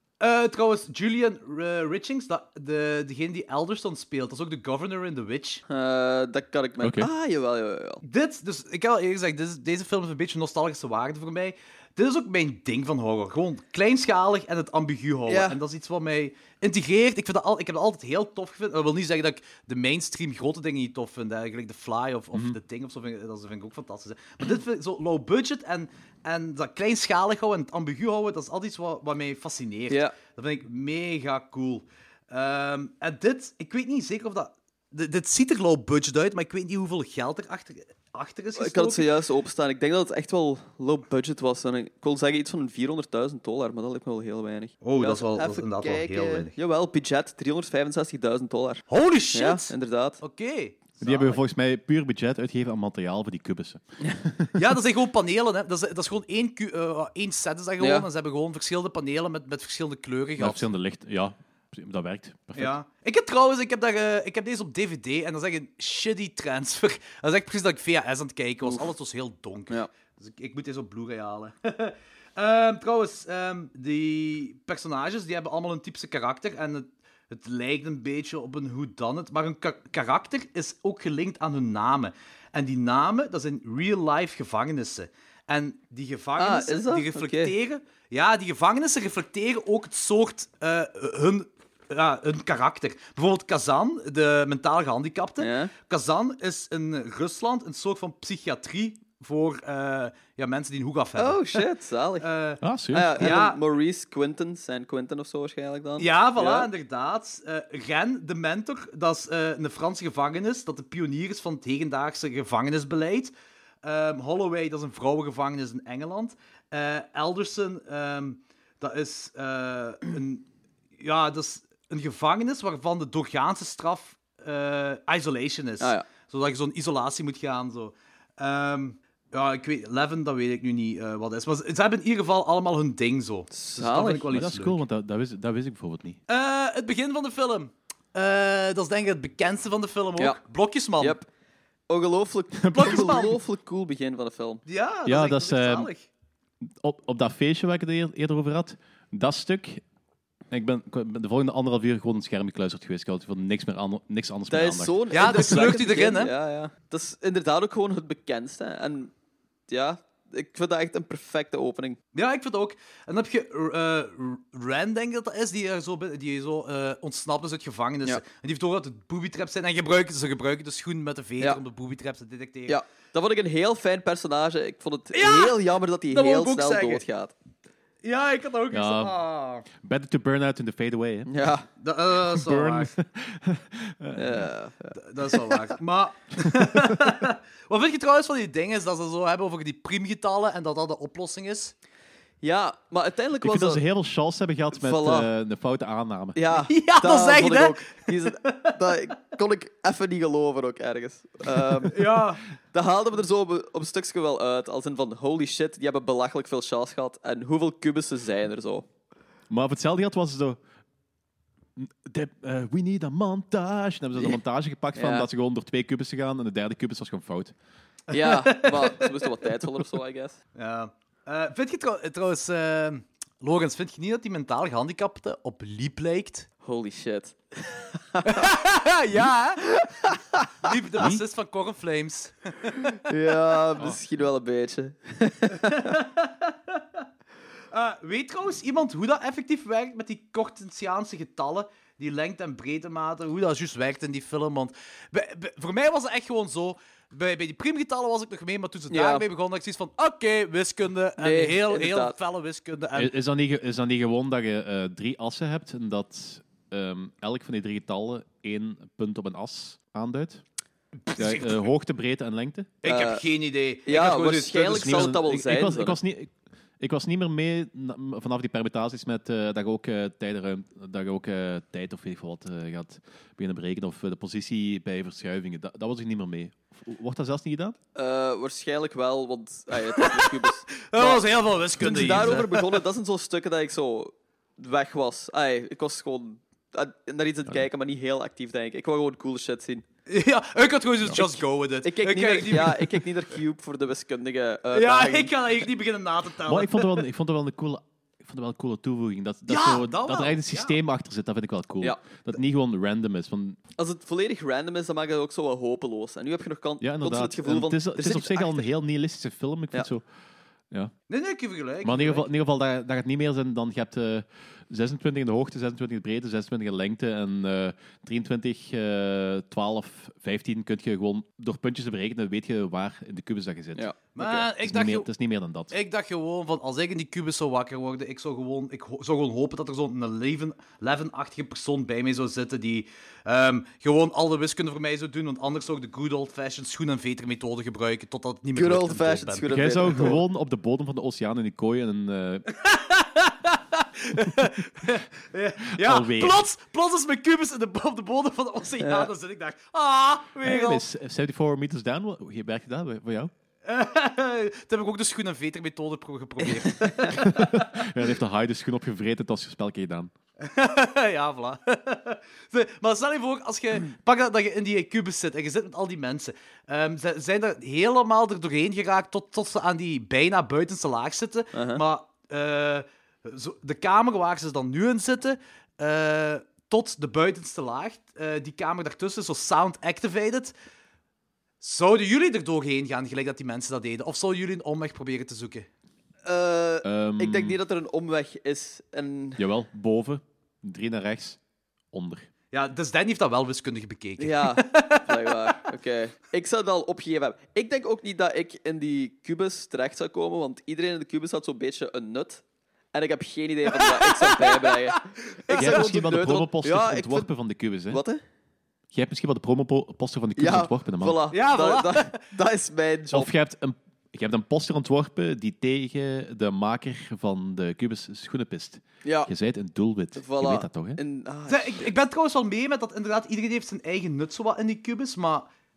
Eh, trouwens, Julian eh, Richings, dat, de, degene die Elderston speelt, dat is ook de governor in The Witch. Eh, dat kan ik me... Oké. Ah, jawel, jawel, jawel. Dit, dus ik heb al eerder gezegd, dit is- deze film heeft een beetje nostalgische waarde voor mij. Dit is ook mijn ding van horror. Gewoon kleinschalig en het ambigu houden. Ja. En dat is iets wat mij integreert. Ik, vind dat al, ik heb dat altijd heel tof gevonden. Dat wil niet zeggen dat ik de mainstream grote dingen niet tof vind. Eigenlijk de Fly of, of The Thing of zo, vind, ik- dat vind ik ook fantastisch. hè. Maar dit vind ik zo low budget en, en dat kleinschalig houden en het ambigu houden, dat is altijd iets wat, wat mij fascineert. Ja. Dat vind ik mega cool. Ehm, en dit, ik weet niet zeker of dat. Dit, dit ziet er low budget uit, maar ik weet niet hoeveel geld er achter, achter is Ik had gestoken. het zojuist openstaan. Ik denk dat het echt wel low budget was. En ik wil zeggen iets van 400.000 dollar, maar dat lijkt me wel heel weinig. Oh, Ja, dat is wel, even dat is inderdaad wel heel kijken. weinig. Jawel, budget 365.000 dollar. Holy shit! Ja, inderdaad. Oké. Die hebben we volgens mij puur budget uitgegeven aan materiaal voor die kubussen. Ja, dat zijn gewoon panelen. Hè. Dat, is, dat is gewoon één, ku- eh, één set is dat gewoon. Ja. En ze hebben gewoon verschillende panelen met, met verschillende kleuren Met gehad. verschillende licht, ja, dat werkt. Perfect. Ja. Ik heb trouwens, ik heb, daar, eh, ik heb deze op DVD en dat is echt een shitty transfer. Dat is echt precies dat ik VHS aan het kijken was. Alles was heel donker. Ja. Dus ik, ik moet deze op Blu-ray halen. Ehm, trouwens, ehm, die personages die hebben allemaal een typische karakter. En het, het lijkt een beetje op een whodunit. Maar hun ka- karakter is ook gelinkt aan hun namen. En die namen, dat zijn real-life gevangenissen. En die Ah, is gevangenissen, dat? die reflecteren... Ja, die gevangenissen reflecteren ook het soort... eh, hun, ja, hun karakter. Bijvoorbeeld Kazan, de mentaal gehandicapte. Ja. Kazan is in Rusland een soort van psychiatrie voor eh, ja, mensen die een hoegaf hebben. Oh shit, zalig. Eh, Ah, serieus? Ah, ja, en Ja. dan Maurice Quinton, zijn Quinton of zo waarschijnlijk dan. ja, voilà, Ja. inderdaad. Eh Ren, de mentor, dat is eh, een Franse gevangenis, dat de pionier is van het hedendaagse gevangenisbeleid. Ehm, Holloway, dat is een vrouwengevangenis in Engeland. Eh Elderson, ehm, dat is eh, een, ja, dat is een gevangenis waarvan de doorgaanse straf eh, isolation is. Ah, ja. Zodat je zo'n isolatie moet gaan. Zo. Ehm, ja, ik weet, Levin, dat weet ik nu niet eh, wat is. Maar ze, ze hebben in ieder geval allemaal hun ding zo. Dus dat Zalig. vind ik wel Maar iets dat is leuk. cool, want dat, dat, wist, dat wist ik bijvoorbeeld niet. Eh, het begin van de film. Eh, dat is denk ik het bekendste van de film ook. Ja. Blokjesman. Yep. Ongelooflijk, Blokjesman. ongelooflijk cool begin van de film. Ja, dat Ja, is, dat echt- is, echt ehm, zalig. Op, op dat feestje waar ik het eer- eerder over had, dat stuk... Ik ben, ik ben de volgende anderhalf uur gewoon een scherm gekluisterd geweest. Ik had voor niks, meer ander- niks anders Dat meer is aandacht. zo'n Ja, dat indrukwekkend sleurt hij erin, begin. hè? Ja, ja. Dat is inderdaad ook gewoon het bekendste. En ja, ik vind dat echt een perfecte opening. Ja, ik vind het ook. En dan heb je eh Rand, denk ik dat dat is, die er zo, binnen- die zo eh, ontsnapt is uit gevangenis. Ja. En die heeft door dat het booby traps zijn en gebruiken, ze gebruiken de schoen met de veter Ja. om de booby traps te detecteren. Ja, dat vond ik een heel fijn personage. Ik vond het Ja! heel jammer dat hij Dat wou heel ik ook snel zeggen. doodgaat. Ja, ik had ook Ja. iets van, ah. Better to burn out than to fade away. Hè? Ja, Dat, eh, dat is wel Burn. waar. eh, Dat is wel waar. Maar wat vind je trouwens van die dingen is dat ze zo hebben over die priemgetallen en dat dat de oplossing is? ja maar uiteindelijk Ik was vind dat dat... ze heel veel chance hebben gehad met Voilà. eh, de foute aanname. Ja, Ja, dat is echt, vond ik hè? ook. Die is dat kon ik even niet geloven ook ergens. Ehm, Ja. dat haalden we er zo op, op een stukje wel uit. Als in van, holy shit, die hebben belachelijk veel chance gehad. En hoeveel kubussen zijn er zo? Maar op hetzelfde geld was het zo... de- eh, we need a montage. Dan hebben ze een montage gepakt van Ja. dat ze gewoon door twee kubussen gaan en de derde kubus was gewoon fout. Ja, maar ze moesten wat tijd vullen of zo, I guess. ja. Eh, vind je trouw- eh, trouwens, eh Logans, vind je niet dat die mentaal gehandicapte op Liep lijkt? Holy shit. ja, hè? Liep, de bassist van Cornflames. Ja, misschien wel een beetje. Eh weet trouwens iemand hoe dat effectief werkt met die Cortensiaanse getallen? Die lengte- en breedtematen, hoe dat juist werkt in die film. Want bij- bij- voor mij was het echt gewoon zo. Bij, bij die primgetallen was ik nog mee, maar toen ze Ja. daarmee begonnen, had ik zoiets van: oké, wiskunde. En Nee, heel, heel inderdaad. Eh, felle wiskunde. En, Is, is dat niet, ge- is dat niet gewoon dat je eh, drie assen hebt en dat ehm, elk van die drie getallen één punt op een as aanduidt? Ja, eh, hoogte, breedte en lengte. ik heb eh, geen idee. Ik ja, heb gewoon zoiets waarschijnlijk tussen- zal het dat wel Ik- zijn. Ik was, zo. ik, was niet, ik, ik was niet meer mee na- m- vanaf die permutaties met eh, dat je ook, eh, tijden ruim- dat je ook eh, tijd of weet ik veel wat eh, gaat beginnen berekenen. Of eh, de positie bij verschuivingen. Dat, dat was ik niet meer mee. Of- Wordt dat zelfs niet gedaan? Eh, waarschijnlijk wel, want ah, ja, het is met kubus. Er Maar was heel veel Toen wiskunde. ze Hier, daarover daarover... begonnen, dat zijn zo'n stukken dat ik zo weg was. Ai, ik was gewoon aan- naar iets aan het kijken, maar niet heel actief, denk ik. Ik wou gewoon coole shit zien. Ja, ik had gewoon zoiets just go with it. Ik keek, niet, naar, niet ja, ik keek niet naar Cube voor de wiskundige eh, ja, uitdaging. ik kan eigenlijk niet beginnen na te Ah, tellen. Maar ik vond het wel, ik vond het wel een coole... Ik vond het wel een coole toevoeging. Dat, dat, Ja, zo, dat dat, er wel, eigenlijk een systeem achter zit, dat vind ik wel cool. Ja. Dat het niet gewoon random is. Van, Als het volledig random is, dan maakt het ook zo wat hopeloos. En nu heb je nog kan, ja, constant inderdaad. het gevoel En van... het is, het er is zit op iets zich al achter. een heel nihilistische film. Ik vind Ja. zo... Ja. Nee, nee, ik heb gelijk. Maar in ieder geval, in ieder geval daar, daar gaat niet meer zijn dan je hebt eh, 26 in de hoogte, 26 in de breedte, 26 in de lengte en eh, 23, eh 12, 15 kun je gewoon door puntjes te berekenen, weet je waar in de kubus dat je zit. Ja. Maar Het, is ik dacht... niet meer, je- het is niet meer dan dat. Ik dacht gewoon van, als ik in die kubus zou wakker worden, ik zou gewoon, ik ho- zou gewoon hopen dat er zo'n leven- leven-achtige persoon bij mij zou zitten die ehm, gewoon al de wiskunde voor mij zou doen, want anders zou ik de good old-fashioned schoen- en vetermethode gebruiken totdat het niet meer Good lukt en dood old-fashioned ben. schoenen. Jij zou Peter. gewoon op de bodem van de oceaan in een kooi en een... eh, Ja, Alweer. plots, plots is mijn kubus in de, op de bodem van de oceaan, Ja. dan zit ik daar, ah, hey, weer al. dat is 74 meters down, Wat- hoe werkt dat voor jou? Toen heb ik ook de schoen- en vetermethode pro- geprobeerd. Ja, dat heeft de haai de schoen opgevreten, dat was je spelke gedaan. ja, voilà. Nee, maar stel je voor, als je, pak dat, dat je in die kubus zit en je zit met al die mensen. Ehm, ze zijn er helemaal er doorheen geraakt tot, tot ze aan die bijna buitenste laag zitten. Maar eh, zo, de kamer waar ze dan nu in zitten, eh, tot de buitenste laag, eh, die kamer daartussen, zo sound activated. Zouden jullie er doorheen gaan, gelijk dat die mensen dat deden? Of zouden jullie een omweg proberen te zoeken? Eh, Ehm, Ik denk niet dat er een omweg is. En... Jawel, boven, drie naar rechts, onder. Ja, dus Danny heeft dat wel wiskundig bekeken. Ja, blijkbaar. Oké. Ik zou het al opgegeven hebben. Ik denk ook niet dat ik in die kubus terecht zou komen, want iedereen in de kubus had zo'n beetje een nut. En ik heb geen idee van wat ik zou bijbrengen. Ik Jij zou hebt gewoon misschien wel de neuter- promoposter Ja, ik ontworpen vind... van de kubus, hè? Wat, hè? Jij hebt misschien wel de promoposter van de kubus Ja, ontworpen, hè, man. voilà. Ja, Dat, voilà. dat, dat is mijn job. Of je hebt, een, je hebt een poster ontworpen die tegen de maker van de kubus schoenen pist. Ja, Je bent een doelwit. voilà. Je weet dat toch, hè? En- ah, Zeg, ik, ik ben trouwens wel mee met dat inderdaad iedereen heeft zijn eigen nut zowat in die kubus, maar